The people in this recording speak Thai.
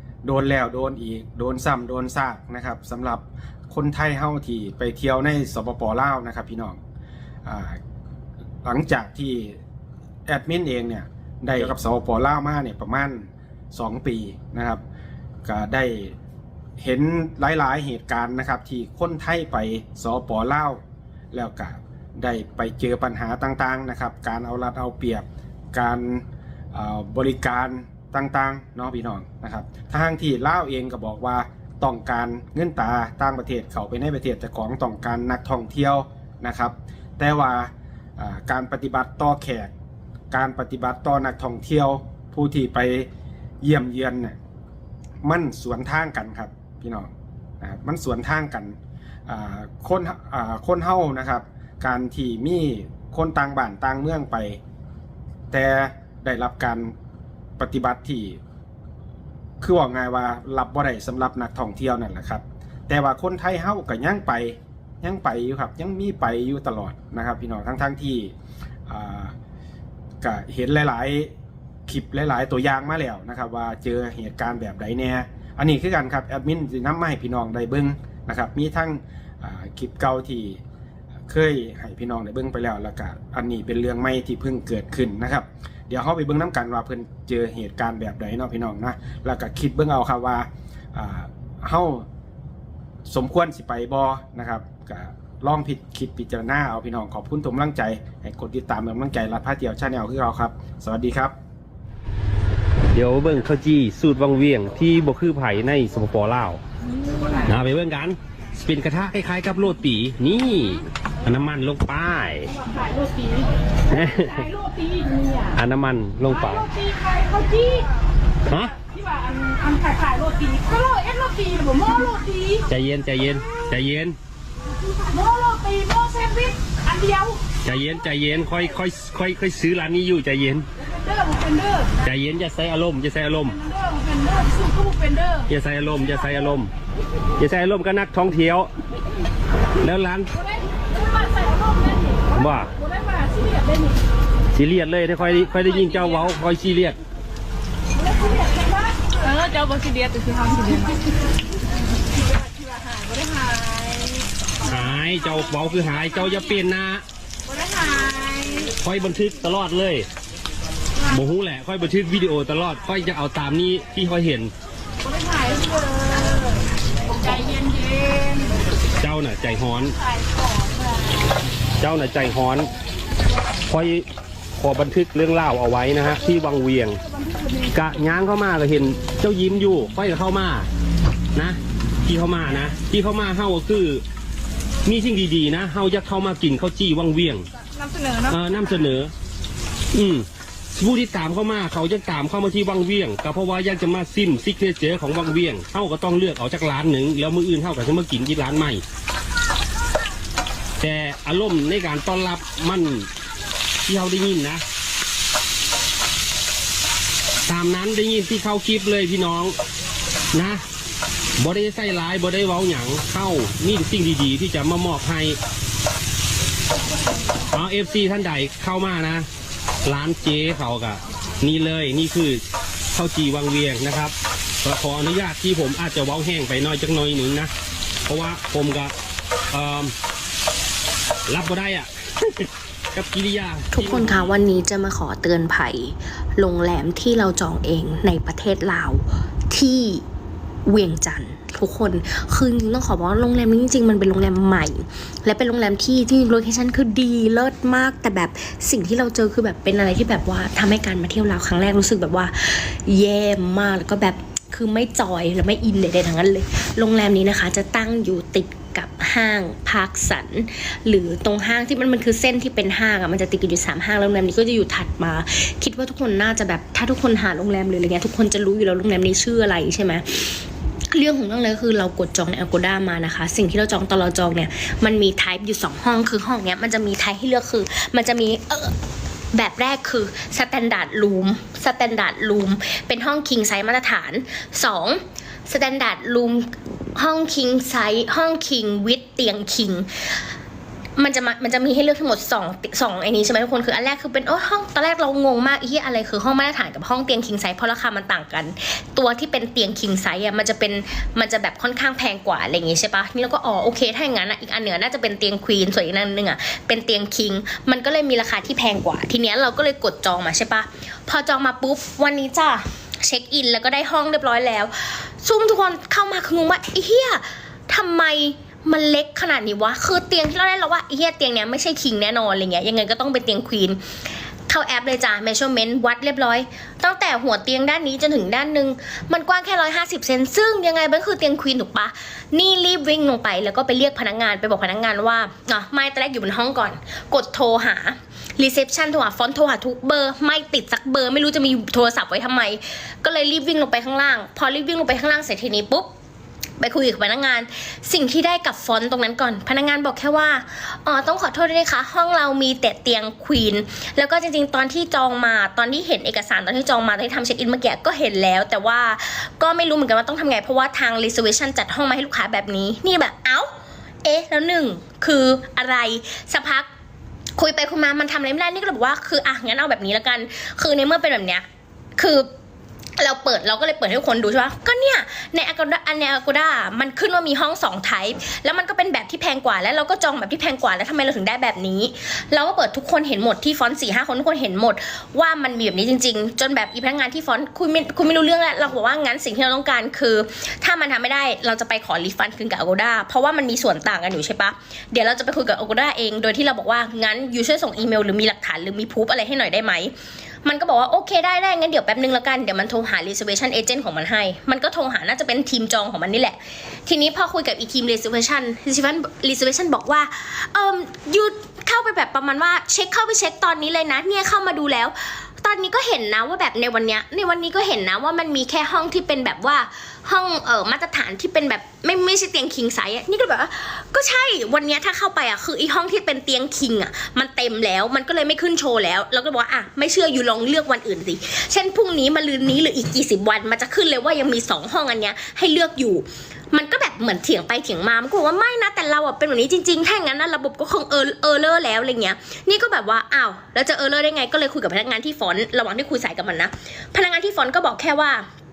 โดนแล้วโดนอีก โดนซ้ำโดนซากนะครับสำหรับคนไทยเฮาที่ไปเที่ยวในสปปลาวนะครับ พี่น้องอหลังจากที่แอดมินเองเนี่ยได้กับสปปลาวมาเนี่ยประมาณ 2 ปีนะครับ ก็ได้เห็นหลาย ๆ เหตุการณ์นะครับ ที่คนไทยไปสปปลาวแล้วก็ได้ไปเจอปัญหาต่าง ๆ นะครับ การเอารัดเอาเปรียบการ บริการต่างๆเนาะพี่น้องนะครับทางที่ล่าวเองก็บอกว่าต้องการเงินตาต่างประเทศเข้าไปในประเทศแต่ของต้องการนักท่องเที่ยวนะครับ แต่ว่าการปฏิบัติต่อแขก การปฏิบัติต่อนักท่องเที่ยว ผู้ที่ไปเยี่ยมเยือนเนี่ยมันสวนทางกันครับพี่น้องนะครับมันสวนทางกันคนคนเฮานะครับ การที่มีคนต่างบ้านต่างเมืองไป แต่ ได้รับการปฏิบัติที่คือว่าไงายว่ารับบ่ได้สำหรับนักท่องเที่ยวนั่นแหละครับ แต่ว่าคนไทยเฮาก็ยังไปยังไปอยู่ครับยังมีไปอยู่ตลอดนะครับพี่น้องทั้งทั้งๆที่ก็เห็นหลายๆคลิปหลาย ๆ ตัวอย่างมาแล้วนะครับ ว่าเจอเหตุการณ์แบบใดแน่อันนี้คือกันครับแอดมินจะนำมาให้พี่น้องได้เบิ่งนะครับ มีทั้งคลิปเก่าที่เคยให้พี่น้องได้เบิ่งไปแล้วแล้วก็อันนี้เป็นเรื่องใหม่ที่เพิ่งเกิดขึ้นนะครับ เดี๋ยวเขาไปเบิ่งน้กันว่าเพิ่นเจอเหตุการณ์แบบใดเนาะพี่น้องนะแล้วก็คิดเบิ่งเอาครับว่าอ่าเฮาสมควรสิไปบ่นะครับก็ลองผิดคิดพิจารณาเอาพี่น้องขอบคุณทุกกำลังใจให้กดติดตามเป็นกำลังใจรัดพาเที่ยวชาแนลคือเราครับ สวัสดีครับ เดี๋ยวเบิ่งข้าวจี้สูตรวังเวียงที่บ่คือไผ่ในสปปลาวนะไปเบิ่งกัน เป็นกระทะคล้ายๆกับโรตี นี่อันน้ำมันลงไปขายโรตีขายโรตีเนี่ยอันน้ำมันลงไปขายโรตีขายข้าวจี้ฮะที่ว่าอันอันขายขายโรตีก็โรเอ็ดโรตีหรือโมโรตีใจเย็นใจเย็นใจเย็นโมโรตีโมแซนด์วิชอันเดียวใจเย็นใจเย็นค่อยค่อยค่อยค่อยซื้อร้านนี้อยู่ใจเย็น เป็นเด้อใจเย็นอย่าใส่อารมณ์อย่าใส่อารมณ์เด้อเป็นเด้อสู้ก็บุเป็นเด้ออย่าใส่อารมณ์อย่าใส่อารมณ์อย่าใส่อารมณ์ก็นักท่องเที่ยว แล้วร้านบ่ได้บ่ได้มาใส่อารมณ์เล่นนี่ว่าบ่ได้มาซีเรียสเล่นนี่ซีเรียสเลยถ้าค่อยค่อยได้ยินเจ้าเว้าค่อยซีเรียสบ่ได้ซีเรียสกันว่าเออเจ้าบ่ซีเรียสแต่คือทำซีเรียสมาที่ว่าหายบ่ได้หายหายเจ้าเว้าคือหายเจ้าอย่าเปลี่ยนหนะบ่ได้หายค่อยบันทึกตลอดเลย โมหูแหละ ค่อยบันทึกวิดีโอตลอด ค่อยจะเอาตามนี้ที่ค่อยเห็นบ่ได้หายเลยใจเย็นเจ้าน่ะใจฮ้อนๆขายของน่ะเจ้าน่ะใจฮ้อน ค่อยขอบันทึกเรื่องเล่าวเอาไว้นะฮะที่วังเวียง กะย้างเข้ามาก็เห็นเจ้ายิ้มอยู่ ค่อยก็เข้ามานะที่เข้ามานะที่เข้ามาเฮาก็คือ มีสิ่งดีๆนะเฮาจะเข้ามากินข้าวจี้วังเวียงนำเสนอเนาะ เออนำเสนอ อืม ผู้ที่ตามเข้ามาเขาจะตามเข้ามาที่วังเวียงก็เพราะว่ายากจะมาซิมซิกเนเจอร์ของวังเวียงเขาก็ต้องเลือกเอาจากร้านหนึ่งแล้วมืออื่นเขาก็จะมากินที่ร้านใหม่ แต่อารมณ์ในการต้อนรับมันที่เขาได้ยินนะตามนั้นได้ยินที่เข้าคลิปเลยพี่น้องนะบ่ได้ใส่ร้ายบ่ได้เว้าหยังเข้านี่สิ่งดีๆ ที่จะมามอบให้เอาเอฟซีท่านใดเข้ามานะ ร้านเจ๊เขากะนี่เลยนี่คือข้าวจีวังเวียงนะครับขออนุญาตที่ผมอาจจะเว้าแห้งไปน้อยจักน้อยหนึ่งนะเพราะว่าผมก็รับบ่ได้อะกับกิริยาทุกคนคะวันนี้จะมาขอเตือนภัยโรงแรมที่เราจองเองในประเทศลาวที่ เวียงจันทร์ทุกคนคือจริงต้องขอบอกว่าโรงแรมนี้จริงๆมันเป็นโรงแรมใหม่ และเป็นโรงแรมที่ที่โลเคชั่นคือดีเลิศมาก แต่แบบสิ่งที่เราเจอคือแบบเป็นอะไรที่แบบว่าทำให้การมาเที่ยวลาครั้งแรกรู้สึกแบบว่าแย่มากแล้วก็แบบคือไม่จอยและไม่อินใดๆทั้งนั้นเลย โรงแรมนี้นะคะจะตั้งอยู่ติดกับห้างพาร์คสัน หรือตรงห้างที่มันมันคือเส้นที่เป็นห้างอะมันจะติดกันอยู่สามห้างแล้วโรงแรมนี้ก็จะอยู่ถัดมา คิดว่าทุกคนน่าจะแบบถ้าทุกคนหาโรงแรมหรืออะไรเงี้ยทุกคนจะรู้อยู่แล้วโรงแรมนี้ชื่ออะไรใช่ไหม เรื่องของเรื่องเลยคือเรากดจองใน Agoda มานะคะ สิ่งที่เราจองตอนเราจองเนี่ย มันมีไทป์อยู่ 2 ห้องคือห้องเนี้ยมันจะมีไทป์ให้เลือกคือ มันจะมีเออแบบแรกคือ standard room standard room เป็นห้อง king size มาตรฐาน 2 standard room ห้อง king size ห้อง king with เตียง king มันจะมามันจะมีให้เลือกทั้งหมด2 2ไอ้นี้ใช่ไหมทุกคนคืออันแรกคือเป็นโอ้ห้องตอนแรกเรางงมากอีอะไรคือห้องมาตรฐานกับห้องเตียงคิงไซส์เพราะราคามันต่างกัน ตัวที่เป็นเตียงคิงไซส์อะมันจะเป็นมันจะแบบค่อนข้างแพงกว่าอะไรอย่างงี้ใช่ปะนี่เราก็อ๋อโอเคถ้าอย่างนั้นอะอีกอันเหนือน่าจะเป็นเตียงควีนส่วนอีกอันหนึ่งอะเป็นเตียงคิงมันก็เลยมีราคาที่แพงกว่า ทีเนี้ยเราก็เลยกดจองมาใช่ปะพอจองมาปุ๊บวันนี้จ้ะเช็คอินแล้วก็ได้ห้องเรียบร้อยแล้วซุ่มทุกคนเข้ามาคืองงว่าไอ้เหี้ยทำไม มันเล็กขนาดนี้วะ คือเตียงที่เราได้เราว่าไอ้เฮียเตียงเนี้ยไม่ใช่คิงแน่นอนอะไรเงี้ย ยังไงก็ต้องเป็นเตียงควีน เข้าแอปเลยจ้ะ measurement วัดเรียบร้อย ตั้งแต่หัวเตียงด้านนี้จนถึงด้านหนึ่งมันกว้างแค่ 150 เซน ซึ่งยังไงมันคือเตียงควีนถูกปะ นี่รีบวิ่งลงไปแล้วก็ไปเรียกพนักงานไปบอกพนักงานว่าอะไม่ตอนแรกอยู่บนห้องก่อน กดโทรหา reception โทรหาฟอนต์โทรหาทุกเบอร์ไม่ติดสักเบอร์ ไม่รู้จะมีโทรศัพท์ไว้ทำไม ก็เลยรีบวิ่งลงไปข้างล่าง พอรีบวิ่งลงไปข้างล่างเสร็จทีนี้ปุ๊บ ไปคุยกับพนักงาน สิ่งที่ได้กับฟอนต์ตรงนั้นก่อน พนักงานบอกแค่ว่าอ๋อต้องขอโทษด้วยนะคะ ห้องเรามีแต่เตียงควีนแล้วก็จริงๆ ตอนที่จองมาตอนที่เห็นเอกสารตอนที่จองมาตอนที่ทำเช็คอินเมื่อกี้ก็เห็นแล้ว แต่ว่าก็ไม่รู้เหมือนกันว่าต้องทำไงเพราะว่าทาง reservation จัดห้องมาให้ลูกค้าแบบนี้ นี่แบบเอ้า เอ๊ะแล้วหนึ่งคืออะไรสักพักคุยไปคุยมามันทำอะไรไม่ได้นี่ก็เลยบอกว่าคืออะงั้นเอาแบบนี้แล้วกัน คือในเมื่อเป็นแบบเนี้ยคือ เราเปิดเราก็เลยเปิดให้ทุกคนดูใช่ปะก็เนี่ยใน Agoda อันใน Agoda มันขึ้นว่ามีห้อง2 type แล้วมันก็เป็นแบบที่แพงกว่าแล้วเราก็จองแบบที่แพงกว่าแล้วทำไมเราถึงได้แบบนี้ เราก็เปิดทุกคนเห็นหมดที่ฟอนต์สี่ห้าคนทุกคนเห็นหมด ว่ามันมีแบบนี้จริง ๆ จนแบบอีพนักงานที่ฟอนต์คุยไม่คุยไม่รู้เรื่องแล้วเราบอกว่างั้นสิ่งที่เราต้องการคือ ถ้ามันทำไม่ได้เราจะไปขอรีฟันคืนกับ Agoda เพราะว่ามันมีส่วนต่างกันอยู่ใช่ปะเดี๋ยวเราจะไปคุยกับ Agoda เองโดยที่เราบอกว่างั้นยูช่วยส่งอีเมลหรือมีหลักฐานหรือมีพูฟอะไรให้หน่อยได้ไหม มันก็บอกว่าโอเคได้ได้งั้นเดี๋ยวแป๊บนึงแล้วกันเดี๋ยวมันโทรหา reservation agent ของมันให้ มันก็โทรหาน่าจะเป็นทีมจองของมันนี่แหละ ทีนี้พอคุยกับอีทีม reservation reservation reservation บอกว่าเอิมยูเข้าไปแบบประมาณว่าเช็คเข้าไปเช็คตอนนี้เลยนะเนี่ยเข้ามาดูแล้ว ตอนนี้ก็เห็นนะว่าแบบในวันเนี้ยในวันนี้ก็เห็นนะว่ามันมีแค่ห้องที่เป็นแบบว่าห้องเออมาตรฐานที่เป็นแบบไม่ไม่ใช่เตียงคิงไซส์นี่ก็แบบว่าก็ใช่วันนี้ถ้าเข้าไปอะคืออีห้องที่เป็นเตียงคิงอะมันเต็มแล้วมันก็เลยไม่ขึ้นโชว์แล้วเราก็บอกว่าอะไม่เชื่ออยู่ลองเลือกวันอื่นสิเช่นพรุ่งนี้มาลืนนี้หรืออีกกี่สิบวันมันจะขึ้นเลยว่ายังมีสองห้องอันเนี้ยให้เลือกอยู่ มันก็แบบเหมือนเถียงไปเถียงมา มันก็บอกว่าไม่นะแต่เราอะเป็นแบบนี้จริงๆถ้าอย่างนั้นนะระบบก็คงเออเออเลอร์แล้วอะไรเงี้ย นี่ก็แบบว่าอ้าวแล้วจะเออเลอร์ได้ไง ก็เลยคุยกับพนักงานที่ฟอนระหว่างที่คุยสายกับมันนะ พนักงานที่ฟอนก็บอกแค่ว่า